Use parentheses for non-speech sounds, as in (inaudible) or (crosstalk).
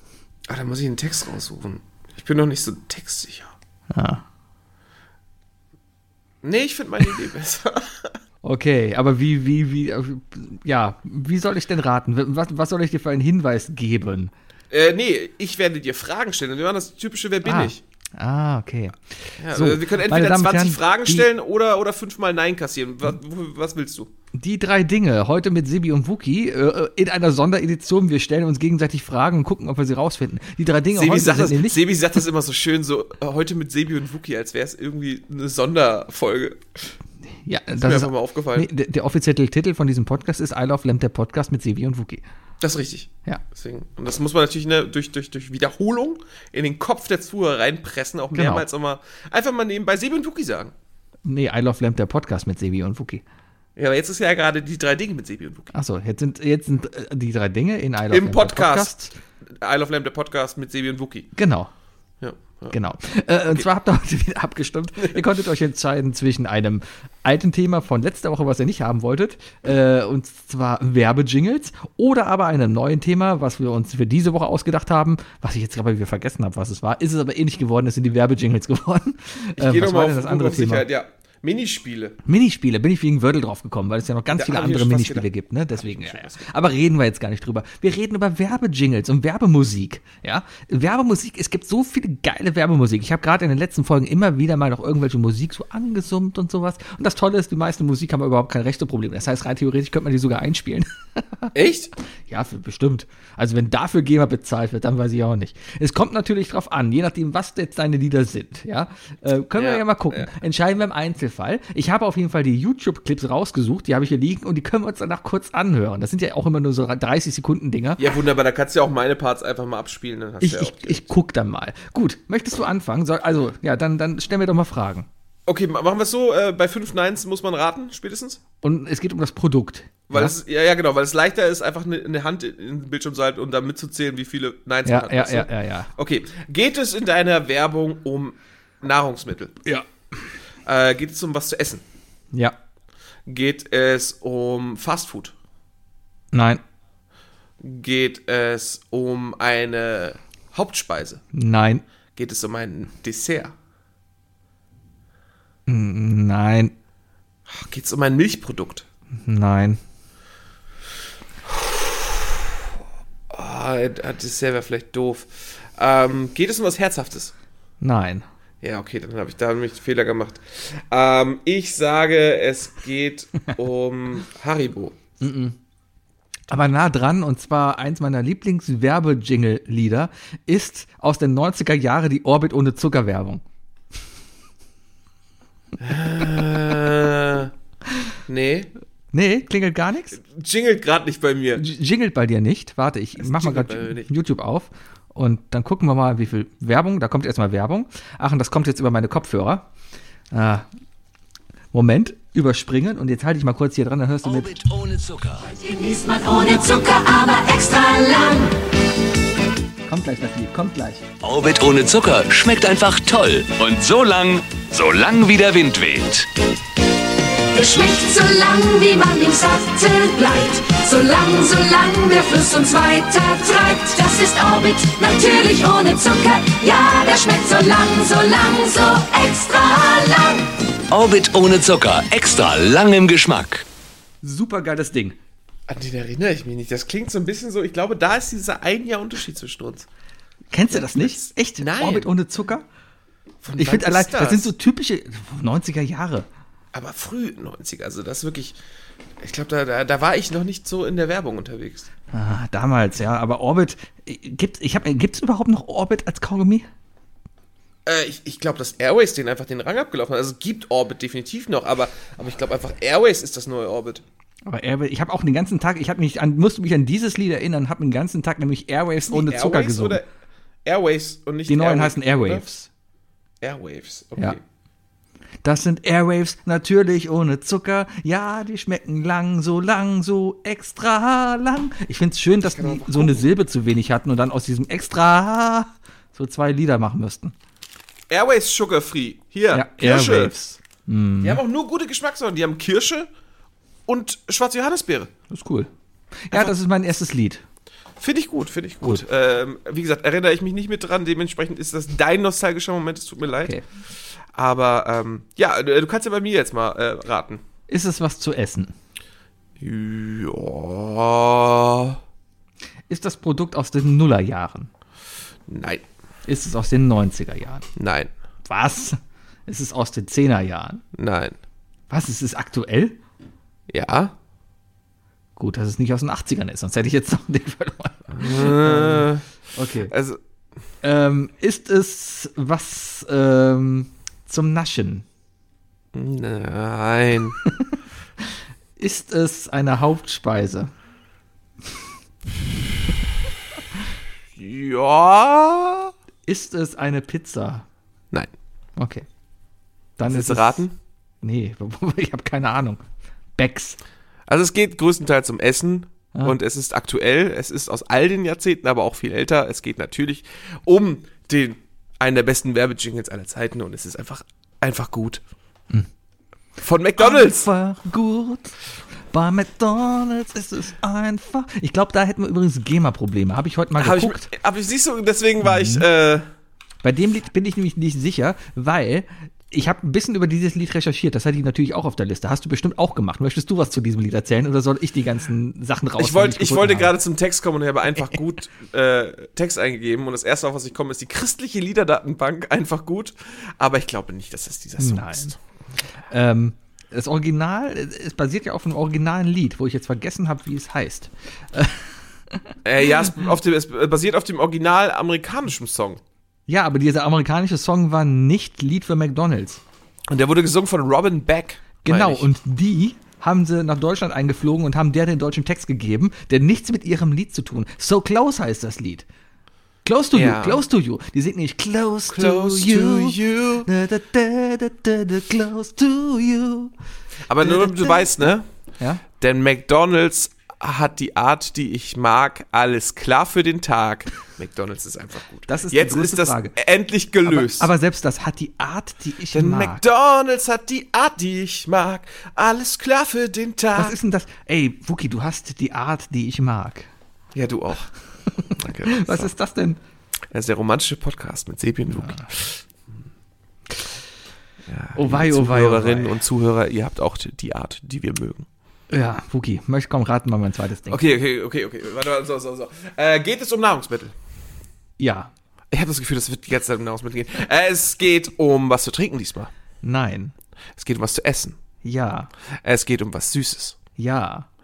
Ah, da muss ich einen Text raussuchen. Ich bin noch nicht so textsicher. Ah. Nee, ich finde meine Idee (laughs) besser. Okay, aber wie, wie, wie, äh, ja, wie soll ich denn raten? Was, was soll ich dir für einen Hinweis geben? Äh, nee, ich werde dir Fragen stellen. Und wir machen das typische Wer bin ah. ich? Ah, okay. Ja, So, äh, wir können meine entweder Damen und 20 Herren, Fragen die- stellen oder, oder fünfmal Nein kassieren. Was, was willst du? Die drei Dinge, heute mit Sibi und Wuki, äh, in einer Sonderedition. Wir stellen uns gegenseitig Fragen und gucken, ob wir sie rausfinden. Die drei Dinge Sebi heute sagt, sind das, nämlich. Sebi sagt das immer so schön, so äh, heute mit Sebi und Wookie, als wäre es irgendwie eine Sonderfolge. ja, Ist mir das ist, einfach mal aufgefallen. nee, der, der offizielle Titel von diesem Podcast ist I Love Lamp, der Podcast mit Sibi und Wuki. Das ist richtig. Ja. Deswegen. Und das muss man natürlich ne, durch, durch, durch Wiederholung in den Kopf der Zuhörer reinpressen, auch Genau. mehrmals immer. Einfach mal nebenbei Sebi und Wookie sagen. Nee, I Love Lamp, der Podcast mit Sibi und Wuki. Ja, aber jetzt ist ja gerade die drei Dinge mit Sebi und Wookie. Achso, jetzt sind, jetzt sind äh, die drei Dinge in I Love Im Lamp, der Podcast. Isle of Lamb, der Podcast mit Sebi und Wookie. Genau. Ja. ja. Genau. Äh, und zwar habt ihr heute wieder (laughs) abgestimmt. ihr konntet euch entscheiden zwischen einem alten Thema von letzter Woche, was ihr nicht haben wolltet, äh, und zwar Werbejingles, oder aber einem neuen Thema, was wir uns für diese Woche ausgedacht haben, was ich jetzt gerade wieder vergessen habe, was es war. Ist es aber ähnlich geworden, es sind die Werbejingles geworden. Ich Geh was nochmal war auf, denn das andere auf Thema? Sicherheit, ja. Minispiele. Minispiele, bin ich wegen Wordle drauf gekommen, weil es ja noch ganz Ja, viele hab ich mir andere schon fast Minispiele gedacht. gibt, ne? Deswegen, ja, ja. Aber reden wir jetzt gar nicht drüber. Wir reden über Werbejingles und Werbemusik, ja? Werbemusik, es gibt so viele geile Werbemusik. Ich habe gerade in den letzten Folgen immer wieder mal noch irgendwelche Musik so angesummt und sowas. Und das Tolle ist, die meiste Musik haben überhaupt kein Rechteproblem. Das heißt, rein theoretisch könnte man die sogar einspielen. Echt? Ja, für, bestimmt. Also wenn dafür GEMA bezahlt wird, dann weiß ich auch nicht. Es kommt natürlich drauf an, je nachdem, was jetzt deine Lieder sind. Ja, äh, können Ja, wir ja mal gucken. Entscheiden wir im Einzelfall. Ich habe auf jeden Fall die YouTube-Clips rausgesucht, die habe ich hier liegen und die können wir uns danach kurz anhören. Das sind ja auch immer nur so 30 Sekunden Dinger. Ja, wunderbar, da kannst du ja auch meine Parts einfach mal abspielen. Dann hast ich, du ja ich, auch ich guck dann mal. Gut, möchtest du anfangen? Soll, also ja, dann dann stellen wir doch mal Fragen. Okay, ma- machen wir es so, äh, bei fünf Nines muss man raten, spätestens. Und es geht um das Produkt. Weil ja? es, ja, ja, genau, weil es leichter ist, einfach eine, eine Hand in in den Bildschirm zu halten und dann mitzuzählen, wie viele Nines man ja, ja, weißt du? ja, ja, ja. Okay, geht es in deiner Werbung um Nahrungsmittel? Ja. Äh, geht es um was zu essen? Ja. Geht es um Fastfood? Nein. Geht es um eine Hauptspeise? Nein. Geht es um ein Dessert? Nein. Geht es um ein Milchprodukt? Nein. Ah, ein Dessert wäre vielleicht doof. Ähm, geht es um was Herzhaftes? Nein. Ja, okay, dann habe ich da nämlich einen Fehler gemacht. Ähm, ich sage, es (laughs) geht um Haribo. Aber nah dran, und zwar eins meiner Lieblings-Werbe-Jingle-Lieder ist aus den 90er Jahre die Orbit ohne Zucker-Werbung. Äh, nee. Nee, klingelt gar nichts? Jingelt gerade nicht bei mir. J- Jingelt bei dir nicht. Warte, ich mach mal jingelt bei mir gerade nicht. YouTube auf. Und dann gucken wir mal, wie viel Werbung. Da kommt erstmal Werbung. Ach, und das kommt jetzt über meine Kopfhörer. Ah. Moment, überspringen. Und jetzt halte ich mal kurz hier dran, dann hörst du mit. Orbit ohne Zucker. Genießt man ohne Zucker, aber extra lang. Kommt gleich das Lied, kommt gleich. Orbit ohne Zucker schmeckt einfach toll. Und so lang, so lang wie der Wind weht. Es schmeckt so lang, wie man im Sattel bleibt. So lang, so lang der Fluss uns weiter treibt. Das ist Orbit, natürlich ohne Zucker. Ja, der schmeckt so lang, so lang, so extra lang. Orbit ohne Zucker, extra lang im Geschmack. Super geiles Ding. An den erinnere ich mich nicht. Das klingt so ein bisschen so, ich glaube, da ist dieser ein Jahr Unterschied zwischen uns. Kennst du das nicht? Echt? Nein. Orbit ohne Zucker? Von Ich wann finde ist allein, das? sind so typische 90er Jahre. Aber früh 90er, also das wirklich. Ich glaube, da, da, da war ich noch nicht so in der Werbung unterwegs. Ah, damals, ja. Aber Orbit, äh, gibt ich hab, gibt's überhaupt noch Orbit als Kaugummi? Äh, ich ich glaube, dass Airways den einfach den Rang abgelaufen hat. Also es gibt Orbit definitiv noch, aber, aber ich glaube einfach, Airways ist das neue Orbit. Aber Airway, ich habe auch den ganzen Tag, ich hab mich an, musste mich an dieses Lied erinnern, habe den ganzen Tag nämlich Airwaves ohne Airways Zucker gesungen. Oder Airways und nicht Die neuen Airwaves, heißen Airwaves. oder? Airwaves, okay. Ja. Das sind Airwaves, natürlich ohne Zucker. Ja, die schmecken lang, so lang, so extra lang. Ich find's schön, dass die so eine Silbe zu wenig hatten und dann aus diesem extra so zwei Lieder machen müssten. Airways Sugar Free. Hier, Ja, Kirsche. Airwaves. Hm. Die haben auch nur gute Geschmackssorten. Die haben Kirsche und schwarze Johannisbeere. Das ist cool. Ja, Also das ist mein erstes Lied. Finde ich gut, finde ich gut. Ähm, wie gesagt, erinnere ich mich nicht mit dran. Dementsprechend ist das dein nostalgischer Moment. Es tut mir leid. Okay. Aber ähm, ja, du du kannst ja bei mir jetzt mal äh, raten. Ist es was zu essen? Ja. Ist das Produkt aus den Nullerjahren? Nein, Ist es aus den 90er Jahren? nein, Was? Ist es aus den 10er Jahren? nein. Was? Ist es aktuell? Ja. Gut, dass es nicht aus den 80ern ist, sonst hätte ich jetzt noch den verloren. Ähm, Äh, Okay. also, Ähm, ist es was ähm, zum Naschen? nein. Ist es eine Hauptspeise? (laughs) ja. Ist es eine Pizza? Nein. Okay. Dann ist Willst du es. raten? Nee, (laughs) ich habe keine Ahnung. Becks. Also es geht größtenteils um Essen und es ist aktuell, es ist aus all den Jahrzehnten, aber auch viel älter. Es geht natürlich um den einen der besten Werbejingles aller Zeiten und es ist einfach einfach gut. Hm. Von McDonald's. Einfach gut. Bei McDonalds ist es einfach. Ich glaube, da hätten wir übrigens GEMA-Probleme. Habe ich heute mal Habe ich, geguckt. hab ich siehst du, deswegen war ich äh, Bei dem Lied bin ich nämlich nicht sicher, weil ich habe ein bisschen über dieses Lied recherchiert. Das hatte ich natürlich auch auf der Liste. Hast du bestimmt auch gemacht. Möchtest du was zu diesem Lied erzählen oder soll ich die ganzen Sachen raus? ich wollte ich wollte gerade zum Text kommen und habe einfach (laughs) gut äh, Text eingegeben und das erste auf was ich komme ist die christliche Liederdatenbank (laughs) einfach gut, aber ich glaube nicht, dass das dieser Song Nein. ist. Ähm, das Original, es basiert ja auf einem originalen Lied, wo ich jetzt vergessen habe, wie es heißt. Äh, ja, es, auf dem, es basiert auf dem original amerikanischen Song. Ja, aber dieser amerikanische Song war nicht Lied für McDonalds. Und der wurde gesungen von Robin Beck. Genau, meine ich. und die haben sie nach Deutschland eingeflogen und haben der den deutschen Text gegeben, der nichts mit ihrem Lied zu tun. So Close heißt das Lied. Close to Ja. you, close to you. Die singt nicht close, Close to you. to you. Da, da, da, da, da, da, close to you. Aber nur, damit du weißt, ne? Ja? Denn McDonalds hat die Art, die ich mag. Alles klar für den Tag. (laughs) McDonalds ist einfach gut. Das ist die Jetzt größte ist das Frage. endlich gelöst. Aber selbst das hat die Art, die ich denn mag. McDonalds hat die Art, die ich mag. Alles klar für den Tag. Was ist denn das? Ey, Wookie, du hast die Art, die ich mag. ja, du auch. Danke. Was ist das denn? Das ist der romantische Podcast mit Sebi und Wookie. Oh wei, oh wei, oh Zuhörerinnen wei. und Zuhörer, ihr habt auch die Art, die wir mögen. Ja, Wookie, möchte komm raten mal mein zweites Ding. Okay, okay, okay, okay. Warte, warte, so, so, so. Äh, geht es um Nahrungsmittel? Ja, Ich habe das Gefühl, das wird die ganze Zeit um Nahrungsmittel gehen. Äh, es geht um was zu trinken diesmal. nein, Es geht um was zu essen. ja, Es geht um was Süßes. ja,